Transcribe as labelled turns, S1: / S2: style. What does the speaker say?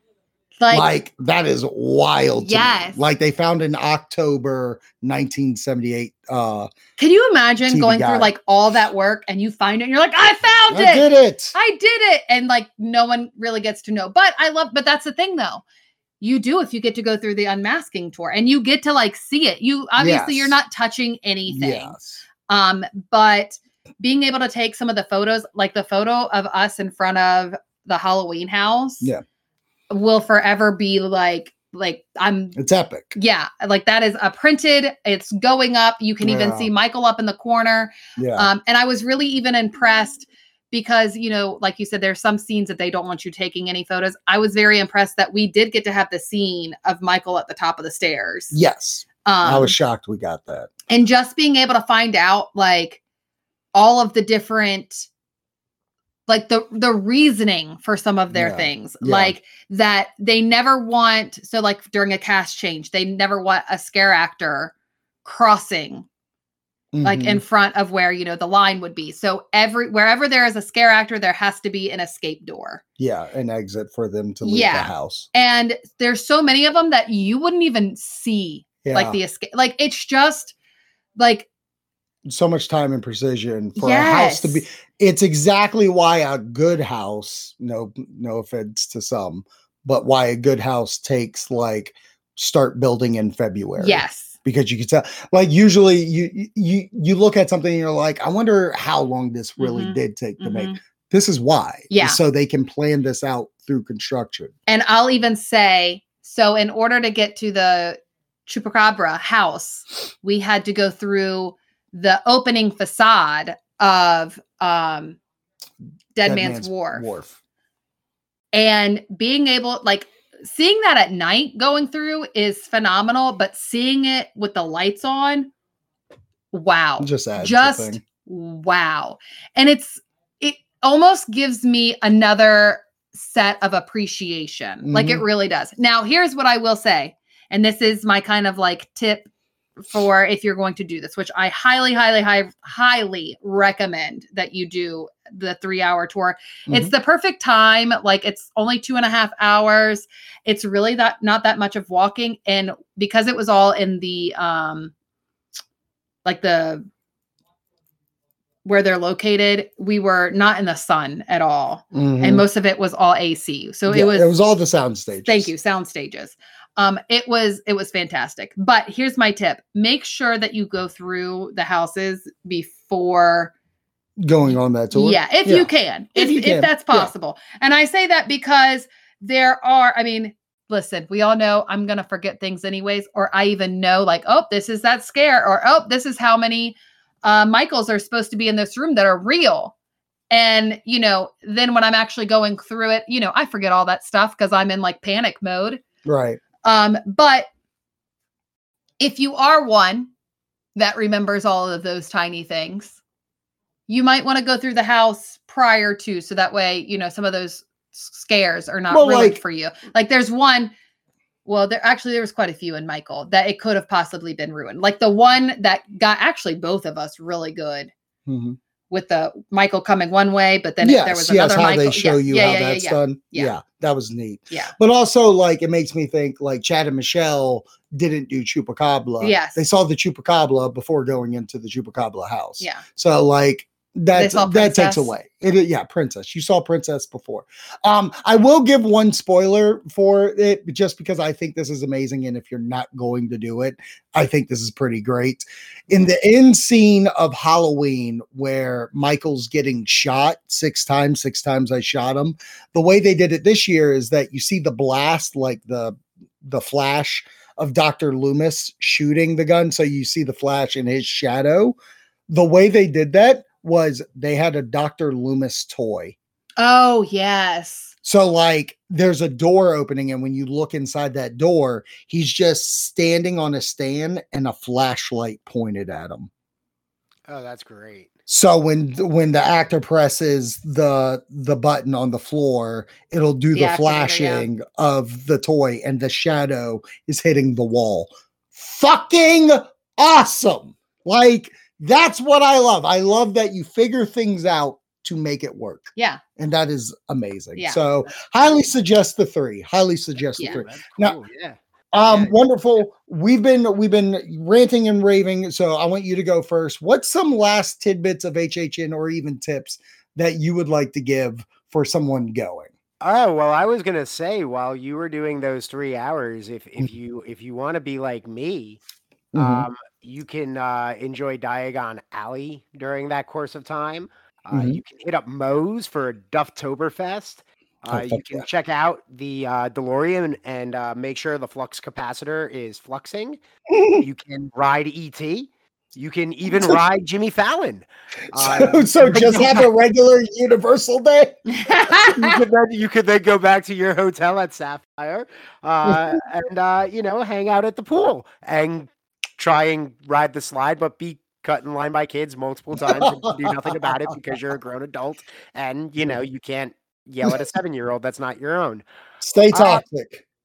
S1: Like,
S2: Like, that is wild. to me.
S1: Yes.
S2: Like they found in October 1978. Uh,
S1: can you imagine
S2: TV
S1: going
S2: guide.
S1: through like all that work and you find it and you're like, I found
S2: I
S1: it.
S2: I did it.
S1: I did it. And like no one really gets to know. But I love, but that's the thing though. You do if you get to go through the unmasking tour and you get to like see it. You obviously you're not touching anything.
S2: Yes.
S1: Um, but being able to take some of the photos, like the photo of us in front of the Halloween house,
S2: Yeah.
S1: Will forever be like like I'm
S2: It's epic.
S1: yeah, like that is a printed, it's going up. You can even
S2: Yeah.
S1: see Michael up in the corner.
S2: Yeah.
S1: Um, and I was really even impressed because, you know, like you said, there's some scenes that they don't want you taking any photos. I was very impressed that we did get to have the scene of Michael at the top of the stairs.
S2: yes.
S1: Um,
S2: I was shocked we got that.
S1: and just being able to find out like all of the different like the the reasoning for some of their
S2: Yeah,
S1: things
S2: yeah.
S1: like that they never want so like during a cast change they never want a scare actor crossing like
S2: Mhm.
S1: in front of where you know the line would be so every wherever there is a scare actor there has to be an escape door
S2: yeah, an exit for them to leave the house.
S1: and there's so many of them that you wouldn't even see
S2: Yeah.
S1: like the escape like it's just like
S2: so much time and precision for a house to be
S1: yes.
S2: It's exactly why a good house, no no offense to some, but why a good house takes like start building in February.
S1: yes
S2: Because you can tell like usually you you you look at something and you're like, I wonder how long this really
S1: Mhm.
S2: did take to make.
S1: Mhm.
S2: This is why.
S1: Yeah.
S2: So they can plan this out through construction.
S1: And I'll even say, so in order to get to the Chupacabra house, we had to go through the opening facade of um Dead, Man's, Wharf.
S2: Wharf.
S1: And being able like seeing that at night going through is phenomenal, but seeing it with the lights on, wow.
S2: Just
S1: just wow and it's it almost gives me another set of appreciation like it
S2: Mhm.
S1: really does now here's what i will say and this is my kind of like tip for if you're going to do this which i highly highly high, highly recommend that you do the three hour tour it's the perfect time like it's only two and a half hours it's really that not that much of walking and because it was all in the um like the where they're located we were not in the sun at all
S2: Mhm.
S1: and most of it was all ac so
S2: Yeah,
S1: it was
S2: it was all the sound stages.
S1: thank you sound stages um it was it was fantastic but here's my tip make sure that you go through the houses before
S2: Going on that tour.
S1: yeah, if
S2: Yeah.
S1: you can,
S2: If
S1: if
S2: you
S1: if,
S2: can,
S1: that's
S2: yeah.
S1: possible. And I say that because there are, I mean, listen, we all know I'm gonna forget things anyways, or I even know like, oh, this is that scare, or oh, this is how many uh, Michaels are supposed to be in this room that are real. And you know, then when I'm actually going through it, you know, I forget all that stuff because I'm in like panic mode.
S2: Right.
S1: Um, but if you are one that remembers all of those tiny things, you might want to go through the house prior to, so that way, you know, some of those scares are not
S2: Well,
S1: ruined
S2: like-
S1: for you. Like there's one, well, there actually there was quite a few in Michael that it could have possibly been ruined. Like the one that got actually both of us really good
S2: Mhm.
S1: With the Michael coming one way, but then
S2: yes,
S1: there was
S2: yes,
S1: another
S2: how
S1: Michael.
S2: they show
S1: yeah,
S2: you
S1: yeah,
S2: how
S1: yeah,
S2: that's done.
S1: Yeah.
S2: Yeah. that was neat.
S1: Yeah.
S2: But also, like, it makes me think like Chad and Michelle didn't do Chupacabra.
S1: Yes.
S2: They saw the Chupacabra before going into the Chupacabra house.
S1: Yeah.
S2: So, like, That's that takes away. It yeah, princess. You saw princess before. Um, I will give one spoiler for it just because I think this is amazing. And if you're not going to do it, I think this is pretty great. In the end scene of Halloween, where Michael's getting shot six times, six times I shot him. The way they did it this year is that you see the blast, like the the flash of Dr. Loomis shooting the gun. So you see the flash in his shadow. The way they did that was they had a Dr. Loomis toy.
S1: Oh yes.
S2: So like there's a door opening and when you look inside that door, he's just standing on a stand and a flashlight pointed at him.
S3: Oh, that's great.
S2: So when when the actor presses the the button on the floor, it'll do
S1: The
S2: the,
S1: activator, yeah.
S2: flashing of the toy and the shadow is hitting the wall. Fucking awesome. Like that's what I love. I love that you figure things out to make it work.
S1: Yeah.
S2: And that is amazing.
S1: Yeah.
S2: So highly suggest the three. Highly suggest
S1: Yeah.
S2: the three.
S3: That's
S2: Now-
S3: yeah.
S2: Um,
S3: Yeah.
S2: wonderful. We've been we've been ranting and raving, so I want you to go first. What's some last tidbits of HHN or even tips that you would like to give for someone going?
S3: Oh well, I was gonna say while you were doing those three hours, if if you if you want to be like me,
S2: Mhm.
S3: um, you can uh, enjoy Diagon Alley during that course of time. Uh,
S2: Mhm.
S3: You can hit up Moe's for Dufftoberfest.
S2: Oh,
S3: Uh, you can
S2: yeah.
S3: check out the uh, DeLorean and uh, make sure the flux capacitor is fluxing. you can ride ET. You can even ride Jimmy Fallon. Uh,
S2: so, so just have a regular universal day.
S3: you could then you could then go back to your hotel at Sapphire, uh, and uh, you know hang out at the pool and try and ride the slide, but be cut in line by kids multiple times and do nothing about it because you're a grown adult and you know you can't yell at a seven year old that's not your own.
S2: Stay
S3: Uh,
S2: toxic.